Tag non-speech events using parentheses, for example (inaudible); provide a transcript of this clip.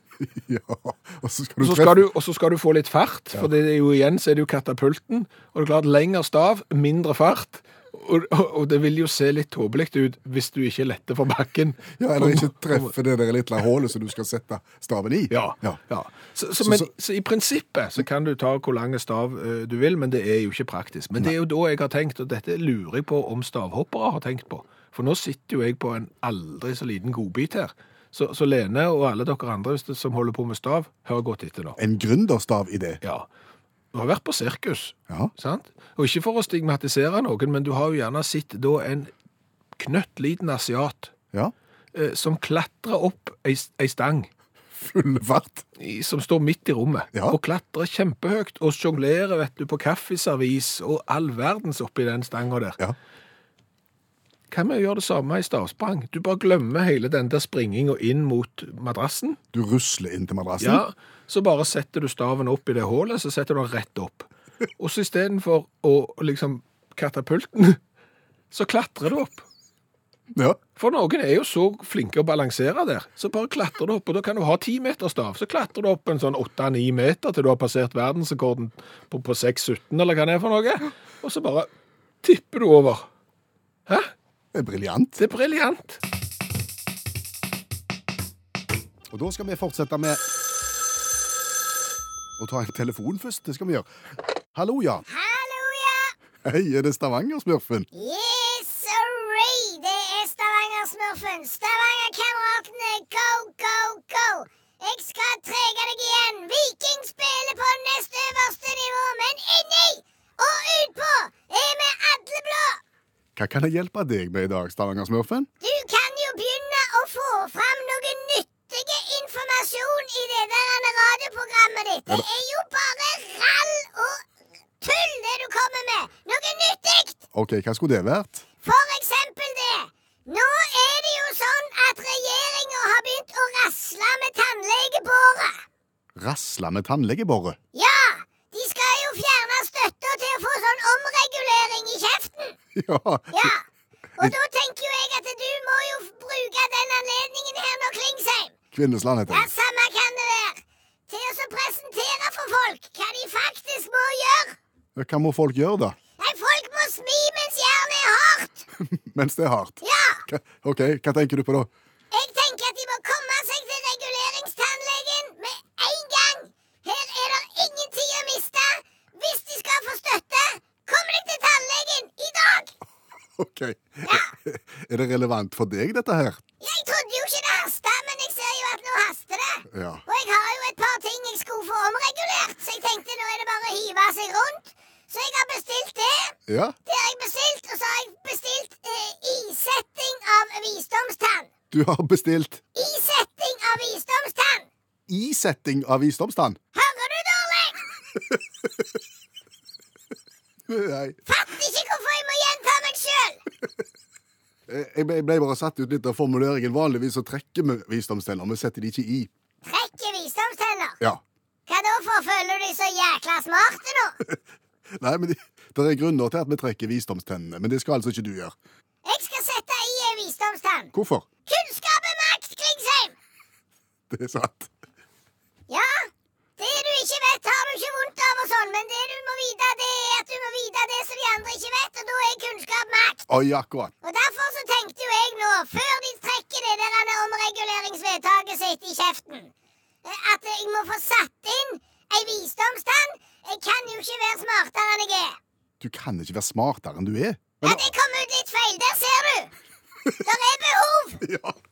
Ja, og så skal Og du så treffe skal du, og så skal du få litt fart, for det er jo igjen så er det jo katapulten, og det er klart lengre stav, mindre fart, og, og, og det vil jo se litt tåbelikt ut hvis du ikke letter for bakken. ja, Eller ikke treffe det der lille hullet som du skal sette staven i. Ja. ja. ja. Så, så, Så- men, så- så, i prinsippet så kan du ta hvor lang stav eh, du vil, men det er jo ikke praktisk. Men det er jo da jeg har tenkt, og dette lurer jeg på om stavhoppere har tenkt på. For nå sitter jo jeg på en aldri så liten godbit her. Så, så Lene og alle dere andre hvis det- som holder på med stav, hør godt etter nå. En gründerstav i det. Ja. Du har vært på sirkus, Ja. sant? Og ikke for å stigmatisere noen, men du har jo gjerne sett da en knøttliten asiat ja. eh, som klatrer opp ei, ei stang Full fart. i- som står midt i rommet, Ja. og klatrer kjempehøyt og sjonglerer vet du, på kaffeservis og all verdens oppi den stanga der. Ja. Kan vi gjøre det samme i stavsprang? Du bare glemmer hele den der springinga inn mot madrassen. Du rusler inn til madrassen. Ja, så bare setter du staven opp i det hålet, så setter du den rett (laughs) opp. Og så istedenfor å liksom katapulten, så klatrer du opp. Ja. For noen er jo så flinke å balansere der. Så bare klatrer du opp, og da kan du ha ti meter stav. Så klatrer du opp en sånn åtte-ni meter til du har passert verdensrekorden på, på 6,17 eller hva det er for noe. Og så bare tipper du over. Hæ? Det er briljant. Det er briljant. Og da skal vi fortsette med å ta en telefon først. Det skal vi gjøre. Hallo, ja. Hallo, ja! Hei, er det Stavanger-smurfen? Yes, sorry! Det er Stavanger-smurfen. Stavanger-kameratene, go, go, go! Jeg skal trege deg igjen. Viking spiller på nest øverste nivå, men inni og utpå er vi alle blå. Hva kan jeg hjelpe deg med i dag, Stavanger-smurfen? Du kan jo begynne å få fram noe nyttige informasjon i det der radioprogrammet ditt. Det er jo bare rall og tull, det du kommer med. Noe nyttig! OK, hva skulle det vært? For eksempel det. Nå er det jo sånn at regjeringa har begynt å rasle med tannlegebåret. Rasle med tannlegebåret. Ja, de skal jo fjerne støtta til å få sånn omregulering i kjeften. Ja. Ja. Og da tenker jo jeg at du må jo bruke den anledningen her nå, Klingsheim. Kvinnesland heter Ja, det. samme kan det være. Til å så presentere for folk hva de faktisk må gjøre. Hva må folk gjøre, da? (laughs) Nei, folk må smi mens jernet er hardt. Mens det er hardt. Ja. Hva- OK, hva tenker du på da? Jeg tenker at de må komme seg til reguleringstannlegen med en gang. Her er det ingen tid å miste. Hvis de skal få støtte, kom deg til tannlegen i dag. OK. (laughs) Er det relevant for deg, dette her? Jeg trodde jo ikke det hasta, men jeg ser jo at nå haster det. Ja. Og jeg har jo et par ting jeg skulle få omregulert, så jeg tenkte nå er det bare å hive seg rundt. Så jeg har bestilt det. Ja? Det har jeg bestilt, og så har jeg bestilt eh, isetting av visdomstann. Du har bestilt Isetting av visdomstann. isetting av visdomstann. Hører du dårlig? (laughs) Nei, Fatter ikke hvorfor jeg må gjenta meg sjøl! Jeg ble jeg ble bare satt ut litt av formuleringen. Vanligvis så trekker vi visdomstenner, vi setter de ikke i. Trekker visdomstenner. Ja. Hva da for føler du deg så jækla smart nå? Nei, men det, det er grunner til at vi trekker visdomstennene, men det skal altså ikke du gjøre. Jeg skal sette i ei visdomstann. Hvorfor? (laughs) Kunnskap er makt, Klingsheim! Det er sant. Ja, det du ikke vet, har du ikke vondt av og sånn, men det du må vite, det er at du må vite det som de andre ikke vet, og da er kunnskap makt. Oi, akkurat. Og derfor så tenkte jo jeg nå, før de trekker det der andre omreguleringsvedtaket sitt i kjeften, eh, at jeg må få satt inn ei visdomstann. Jeg kan jo ikke være smartere enn jeg er. Du kan ikke være smartere enn du er. Ja, det kom ut litt feil. Der ser du! Der er (laughs) behov! Ja.